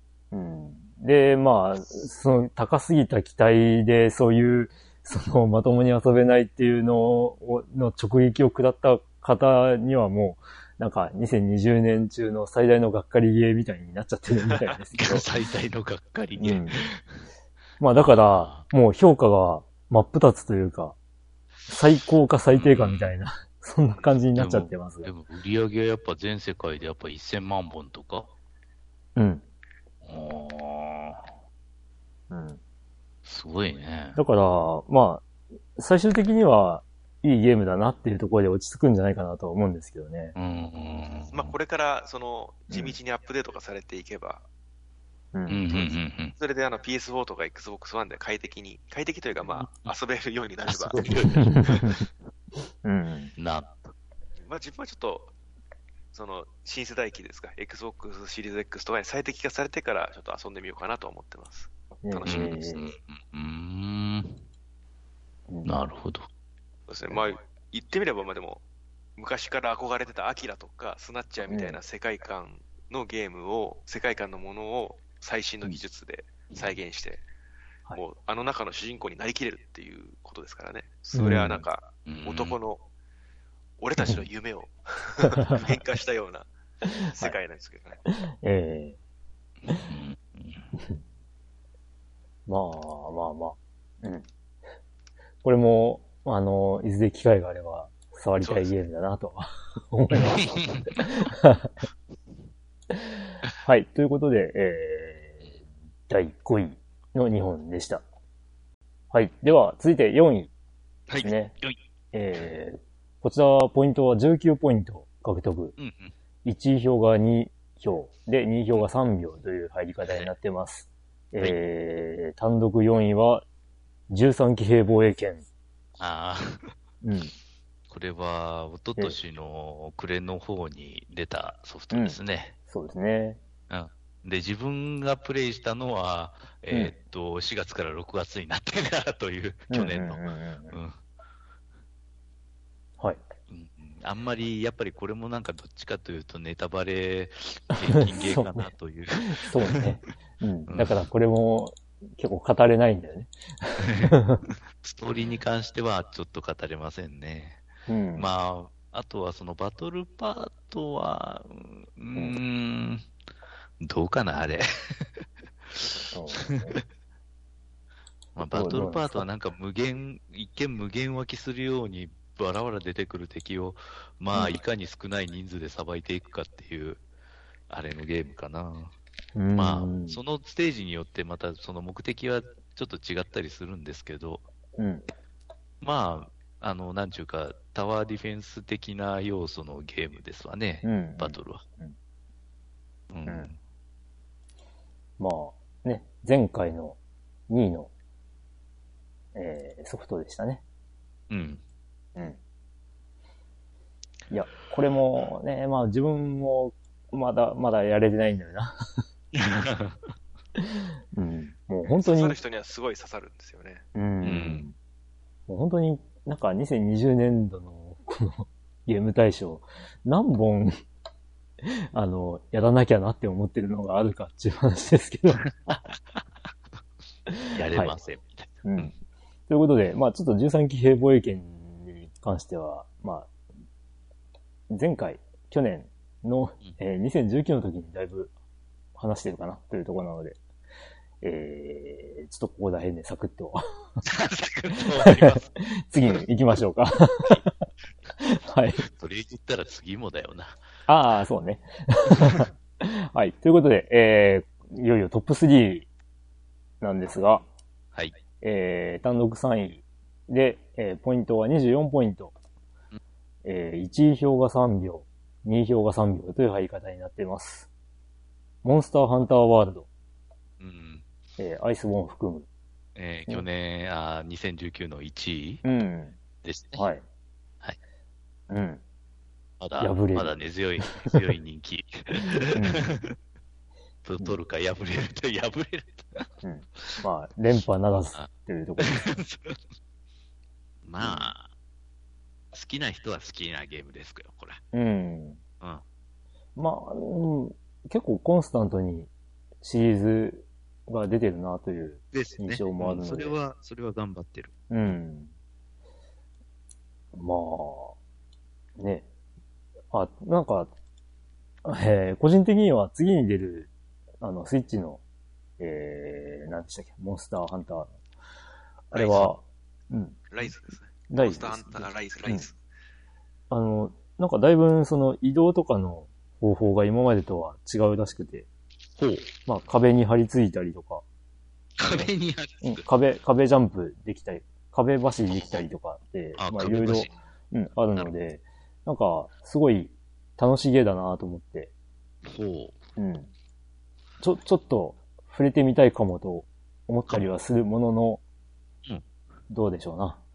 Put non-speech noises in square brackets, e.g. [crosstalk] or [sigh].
うんで、まあ、その高すぎた期待で、そういう、[laughs] その、まともに遊べないっていうのを、の直撃を食らった方にはもう、なんか、2020年中の最大のがっかりゲーみたいになっちゃってるみたいですけど。[laughs] 最大のがっかりねうん。まあ、だから、もう評価が真っ二つというか、最高か最低かみたいな、そんな感じになっちゃってますがで。も売り上げはやっぱ全世界でやっぱ1000万本とか？うん。ああ、うん。すごいね。だから、まあ、最終的にはいいゲームだなっていうところで落ち着くんじゃないかなとは思うんですけどね。うんうん。まあ、これから、その、地道にアップデートがされていけば、ううんうんうんうん。それであの PS4 とか Xbox One で快適に、快適というかまあ、遊べるようになれば、[laughs] うん。な、まあ自分はちょっと、その、新世代機ですか、Xbox シリーズ X とかに最適化されてから、ちょっと遊んでみようかなと思ってます。楽しみです。うんなるほど。そうですね。まあ、言ってみれば、まあでも、昔から憧れてたアキラとか、スナッチャーみたいな世界観のゲームを、世界観のものを最新の技術で再現して、はいもう、あの中の主人公になりきれるっていうことですからね。それはなんか、うん男の、俺たちの夢を [laughs] 具現化したような世界なんですけどね。[laughs] ええうん [laughs] まあまあまあ。うん。これも、あの、いずれ機会があれば触りたいゲームだなと [laughs] 思います。はい。ということで、えー、第5位の2本でした。はい。では、続いて4位はい。ですね。よいえー、こちら、ポイントは19ポイント獲得。うんうん。1位票が2票。で、2位票が3票という入り方になってます。いえー、単独4位は、13騎兵防衛権。ああ、うん。これは、一昨年の暮れの方に出たソフトですね。そうですね。で、自分がプレイしたのは、えーっと、4月から6月になってからという、去年の。うんうんうんうんうんはい。うんあんまり、やっぱりこれもなんかどっちかというとネタバレ厳禁芸かなという。そうね。うん。うんだからこれも結構語れないんだよね。[laughs] ストーリーに関してはちょっと語れませんね。うん。まあ、あとはそのバトルパートは、うーん、どうかな、あれ。そうですね [laughs] まあ、バトルパートはなんか無限、一見無限湧きするように、バラバラ出てくる敵を、まあ、うんいかに少ない人数でさばいていくかっていう、あれのゲームかな。うんまあ、そのステージによってまたその目的はちょっと違ったりするんですけど、うん。まあ、あの、なんちゅうか、タワーディフェンス的な要素のゲームですわね、うん。バトルは。うんうん。うんまあ、ね、前回の2位の、えーソフトでしたね。うん。うん。いや、これもね、まあ自分もまだ、まだやれてないんだよな。うん。もう本当に刺さる、人にはすごい刺さるんですよね。うん。んもう本当になんか2020年度のこのゲーム大賞、何本、[laughs] あの、やらなきゃなって思ってるのがあるかっていう話ですけど。[laughs] やれません、みたいうん。ということで、まあちょっと13期兵防衛権に関しては、まあ、前回、去年の、えー2019の時にだいぶ話してるかなというところなので、えー、ちょっとここら辺でサクッとな。わかります。[laughs] 次に行きましょうか。[laughs] はい。それ言ったら次もだよな。ああ、そうね。[laughs] はい。ということで、えー、いよいよトップ3なんですが、はい。えー、単独3位で、えー、ポイントは24ポイント。えー、1位票が3秒、2位票が3秒という入り方になっています。モンスターハンターワールド、うん。えー、アイスボーン含む。えー去年、あー2019の1位うん。ですね。はい。はい。うん。まだ、まだ根強い、根強い人気。うんと取るか破れると破れるうん。まあ、連覇ならずというところです。と。[laughs] まあ、好きな人は好きなゲームですよ、これ。うん。うん。まあ、うん、結構コンスタントにシリーズが出てるなという。印象もあるのでそれは、それは頑張ってる。うん。まあ、ね。あ、なんか、えー個人的には次に出る、あの、スイッチの、えー、何でしたっけ、モンスターハンターの。あれは、うん、ライズですね。大事モンスターハンターライズ、ライズ。あの、なんかだいぶその移動とかの方法が今までとは違うらしくて、ほう。まあ壁に張り付いたりとか、壁にあうんる。壁、壁ジャンプできたり、壁走りできたりとかって、あ、まあいろいろうん、あるので、なんか、すごい楽しげだなと思って、ほう。うん。ちょ、ちょっと触れてみたいかもと思ったりはするものの、うんどうでしょうな。